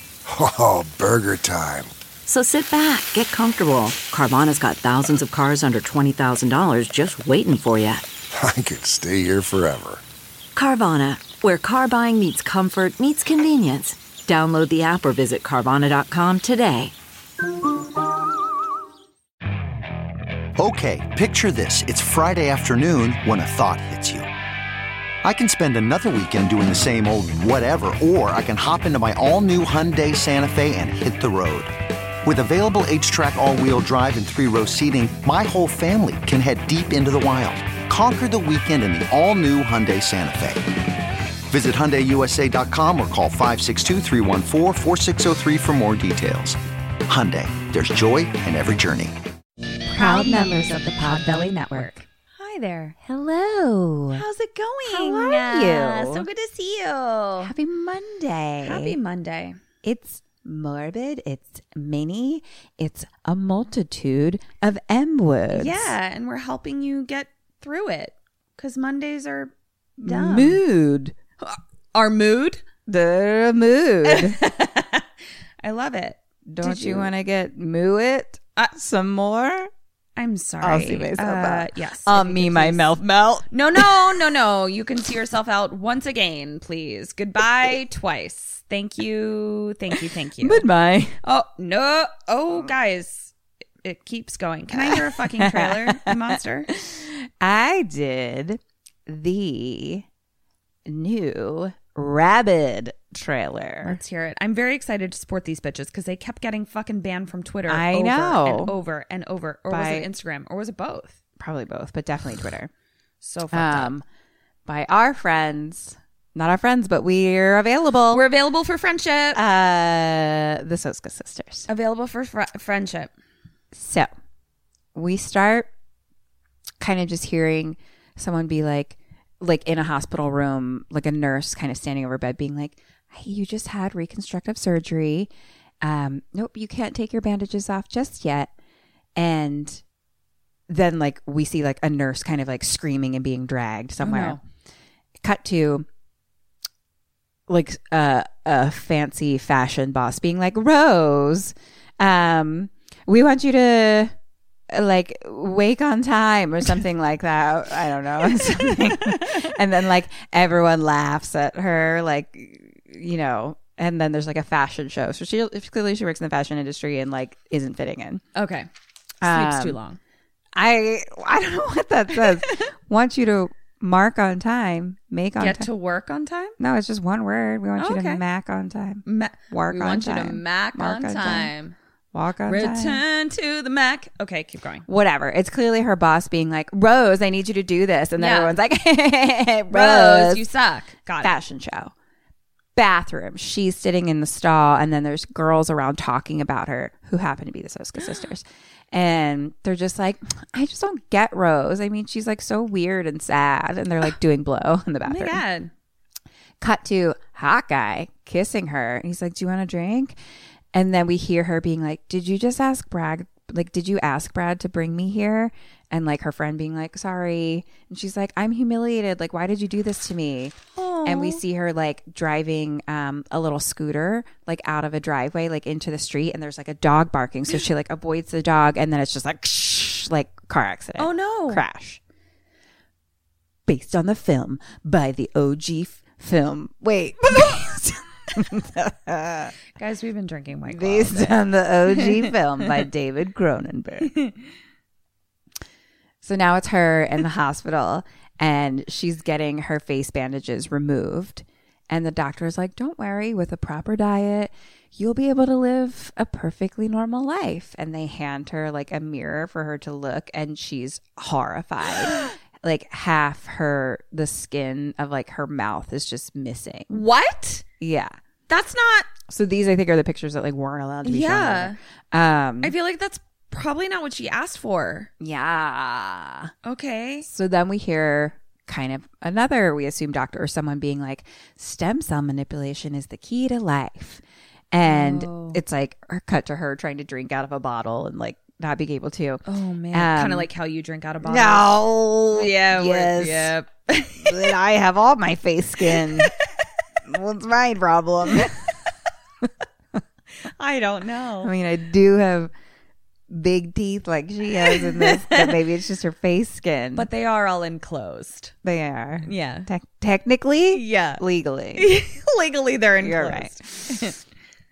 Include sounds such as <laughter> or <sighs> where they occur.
Oh, burger time. So sit back, get comfortable. Carvana's got thousands of cars under $20,000 just waiting for you. I could stay here forever. Carvana, where car buying meets comfort, meets convenience. Download the app or visit Carvana.com today. Okay, picture this. It's Friday afternoon when a thought hits you. I can spend another weekend doing the same old whatever, or I can hop into my all new Hyundai Santa Fe and hit the road. With available H track, all wheel drive, and three row seating, my whole family can head deep into the wild. Conquer the weekend in the all new Hyundai Santa Fe. Visit HyundaiUSA.com or call 562-314-4603 for more details. Hyundai, there's joy in every journey. Proud members of the Podbelly Network. Hi there. Hello. How's it going? How are Uh, you? So good to see you. Happy Monday. Happy Monday. It's morbid. It's many. It's a multitude of M words. Yeah, and we're helping you get through it because Mondays are dumb. Mood. Our mood. The <laughs> mood. I love it. Don't Did you, want to get moo it some more? I'm sorry. I'll see myself Uh, out. Yes. Uh, if you me, could my please- mouth melt. No, no, no, no. You can see yourself out once again, please. <laughs> Goodbye twice. Thank you. Thank you. Thank you. Goodbye. Oh no! Oh, guys, it keeps going. Can I hear a fucking <laughs> trailer, you monster? I did the new Rabid trailer. Let's hear it. I'm very excited to support these bitches because they kept getting fucking banned from Twitter. I over know. and over and over, or By- was it Instagram, or was it both? Probably both, but <sighs> definitely Twitter. So fucked up. Um, by our friends, not our friends, but we're available. We're available for friendship. uh, the Soska sisters. available for fr- friendship. So we start kind of just hearing someone be like, like in a hospital room, like a nurse kind of standing over bed, being like, hey, "You just had reconstructive surgery. Um, nope, you can't take your bandages off just yet." And then, like, we see like a nurse kind of like screaming and being dragged somewhere. Cut to like uh, a fancy fashion boss being like, "Rose, um, we want you to." uh, like wake on time or something like that i don't know <laughs> something. and then like everyone laughs at her like you know and then there's like a fashion show so she clearly she works in the fashion industry and like isn't fitting in Okay, sleeps too Um, long. i i don't know what <laughs> that says want you to mark on time make on Get time to work on time. no it's just one word we want you to Okay. mac on time Ma- Work we on want you to time. mac Mark on, on time. time. walk on time Return to the mac. Okay, keep going. whatever. It's clearly her boss being like, Rose, I need you to do this. And then Yeah. everyone's like, <laughs> Rose, Rose, you suck. Got it. fashion show. Bathroom. She's sitting in the stall, and then there's girls around talking about her who happen to be <gasps> the Soska sisters. And they're just like, I just don't get Rose. I mean, she's like so weird and sad. And <sighs> they're like doing blow in the Oh my bathroom. god. Cut to Hawkeye kissing her. And he's like, Do you want a drink? And then we hear her being like, Did you just ask Brad? Like, did you ask Brad to bring me here? And like her friend being like, Sorry. And she's like, I'm humiliated. Like, why did you do this to me? And we see her like driving um, a little scooter like out of a driveway, like into the street. And there's like a dog barking. So she like avoids the dog. And then it's just like, like car accident Oh no. crash based on the film by the OG f- film. <laughs> Wait, Guys, we've been drinking white claw. <laughs> based on the OG film by David Cronenberg. <laughs> So now it's her in the hospital and she's getting her face bandages removed. And the doctor is like, don't worry, with a proper diet, you'll be able to live a perfectly normal life. And they hand her like a mirror for her to look, and she's <gasps> horrified. like half her, the skin of like her mouth is just missing. What? Yeah. That's not. So these, I think, are the pictures that like weren't allowed to be Yeah. shown. Yeah. Um. I feel like that's probably not what she asked for. yeah. Okay. So then we hear kind of another, we assume, doctor or someone being like, stem cell manipulation is the Oh. key to life, and it's like her cut to her trying to drink out of a bottle and like not being able to. Oh man, Um, kind of like how you drink out of bottles. <laughs> No. Yeah. Yes. We're, yep. <laughs> <laughs> But I have all my face skin. What's <laughs> my problem? I don't I know. mean, I do have big teeth like she has in this, but maybe it's just her face skin. But they are all enclosed. they are. Yeah. Tec- technically, Yeah. <laughs> <laughs> legally. Legally, they're enclosed. You're